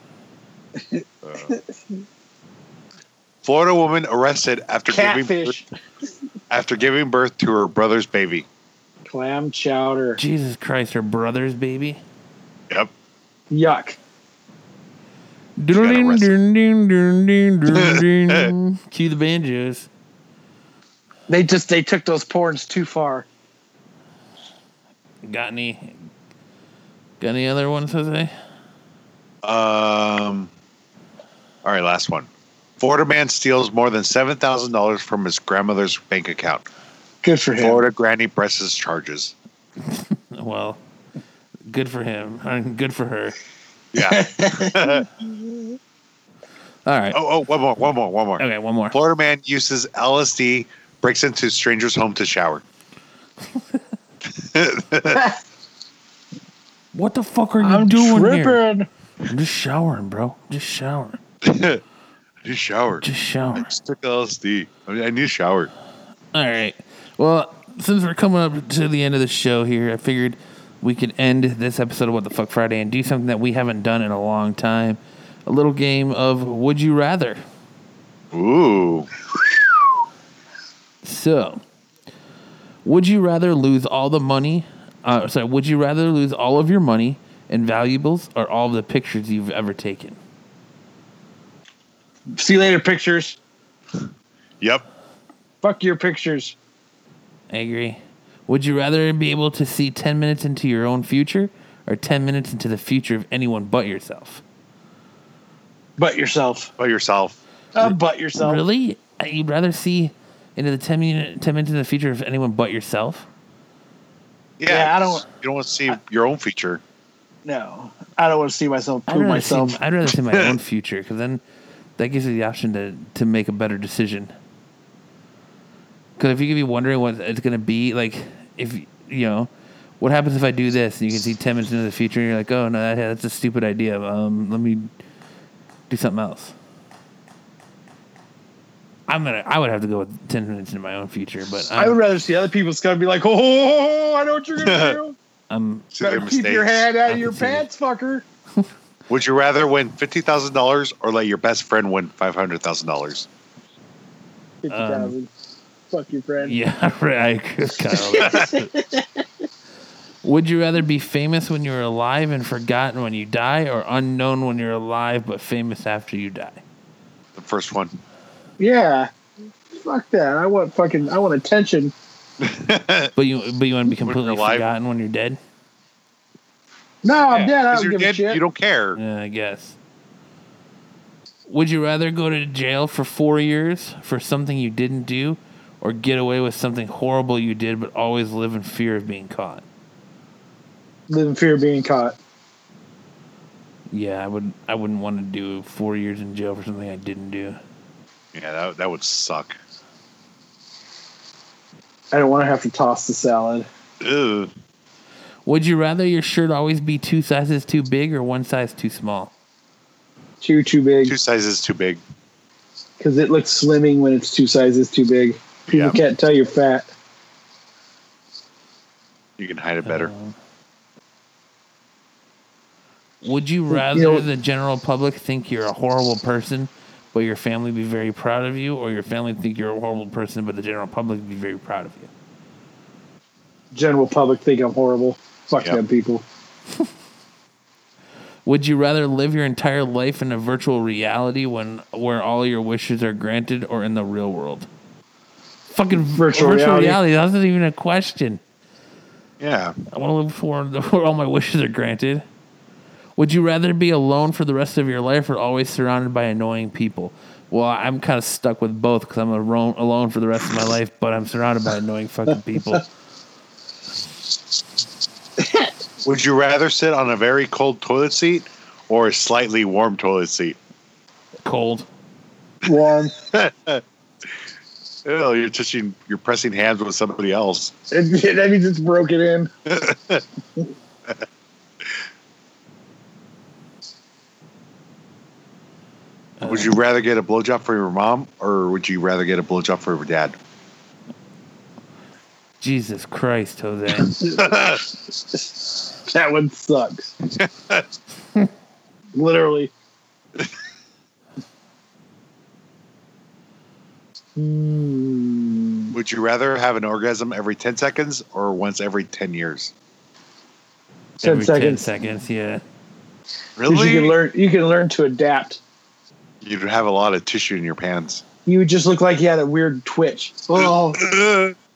Florida woman arrested after giving catfish, birth, after giving birth to her brother's baby. clam chowder. Jesus Christ, her brother's baby. Yep. Yuck. Dun, got dun, arrested. dun, dun, dun, dun, dun, dun. Cue the banjos. They just they took those porns too far. Got any? Got any other ones, Jose? Um. All right, last one. Florida man steals more than seven thousand dollars from his grandmother's bank account. Good for him. Florida granny presses charges. Well, good for him. I mean, Good for her. Yeah. All right. oh, oh, one more, one more, one more. Okay, one more. Florida man uses LSD, breaks into stranger's home to shower. What the fuck are you I'm doing here? tripping. I'm just showering, bro. Just showering. Just shower. Just showering. Just took LSD. I, mean, I need a shower. All right. Well, since we're coming up to the end of the show here, I figured we could end this episode of What the Fuck Friday and do something that we haven't done in a long time. A little game of Would You Rather. Ooh. So, would you rather lose all the money? Uh, sorry, would you rather lose all of your money and valuables or all of the pictures you've ever taken? See you later, pictures. Yep. Fuck your pictures. I agree. Would you rather be able to see 10 minutes into your own future or 10 minutes into the future of anyone but yourself? Butt yourself. By yourself. Uh, butt yourself. Really? Uh, You'd rather see into the 10, minute, 10 minutes in the future of anyone but yourself? Yeah. Yeah, I don't- You don't want to see your own feature. No, I don't want to see myself I'd poo rather myself. See, I'd rather see my own future because then that gives you the option to, to make a better decision. Because if you could be wondering what it's going to be, like if you know what happens if I do this, and you can see ten minutes into the future, and you're like, oh no, that, that's a stupid idea. Um, let me do something else. I'm gonna. I would have to go with ten minutes into my own future, but I would I'm, rather see other people's gun be like, oh, oh, oh, I know what you're gonna do. I'm See their Better keep your mistakes. hand out I of your can see it. Um, pants, fucker. Would you rather win fifty thousand dollars or let your best friend win five hundred thousand dollars? Fifty thousand. Fuck your friend. yeah, right. I agree with Kyle. Would you rather be famous when you're alive and forgotten when you die, or unknown when you're alive but famous after you die? The first one. Yeah. Fuck that. I want fucking. I want attention. But you, but you want to be you're completely alive. forgotten when you're dead. No, I'm dead. I Because don't you're give a dead, shit. you don't care. Yeah, I guess. Would you rather go to jail for four years for something you didn't do, or get away with something horrible you did but always live in fear of being caught? Live in fear of being caught. Yeah, I would. I wouldn't want to do four years in jail for something I didn't do. Yeah, that, that would suck. I don't want to have to toss the salad. Ew. Would you rather your shirt always be two sizes too big or one size too small? Too too big Two sizes too big. because it looks slimming when it's two sizes too big. People Yeah. can't tell you're fat. You can hide it better. Uh, Um, would you rather know- the general public think you're a horrible person, but your family be very proud of you, or your family think you're a horrible person, but the general public be very proud of you? General public think I'm horrible. Fuck Yeah. them people. Would you rather live your entire life in a virtual reality when where all your wishes are granted, or in the real world? Fucking virtual, Virtual virtual reality. reality. That's not even a question. Yeah. I want to live for where all my wishes are granted. Would you rather be alone for the rest of your life or always surrounded by annoying people? Well, I'm kind of stuck with both because I'm aro- alone for the rest of my life, but I'm surrounded by annoying fucking people. Would you rather sit on a very cold toilet seat or a slightly warm toilet seat? Cold. Warm. Oh, you're touching, you're pressing hands with somebody else. It- that means it's broken in. Uh. Would you rather get a blowjob from your mom or would you rather get a blowjob from your dad? Jesus Christ, Jose. That one sucks. Literally. Hmm. Would you rather have an orgasm every 10 seconds or once every 10 years? 10 Every seconds. 10 seconds, yeah. 'Cause Really? You can learn. You can learn to adapt. You'd have a lot of tissue in your pants. You would just look like you had a weird twitch. Oh,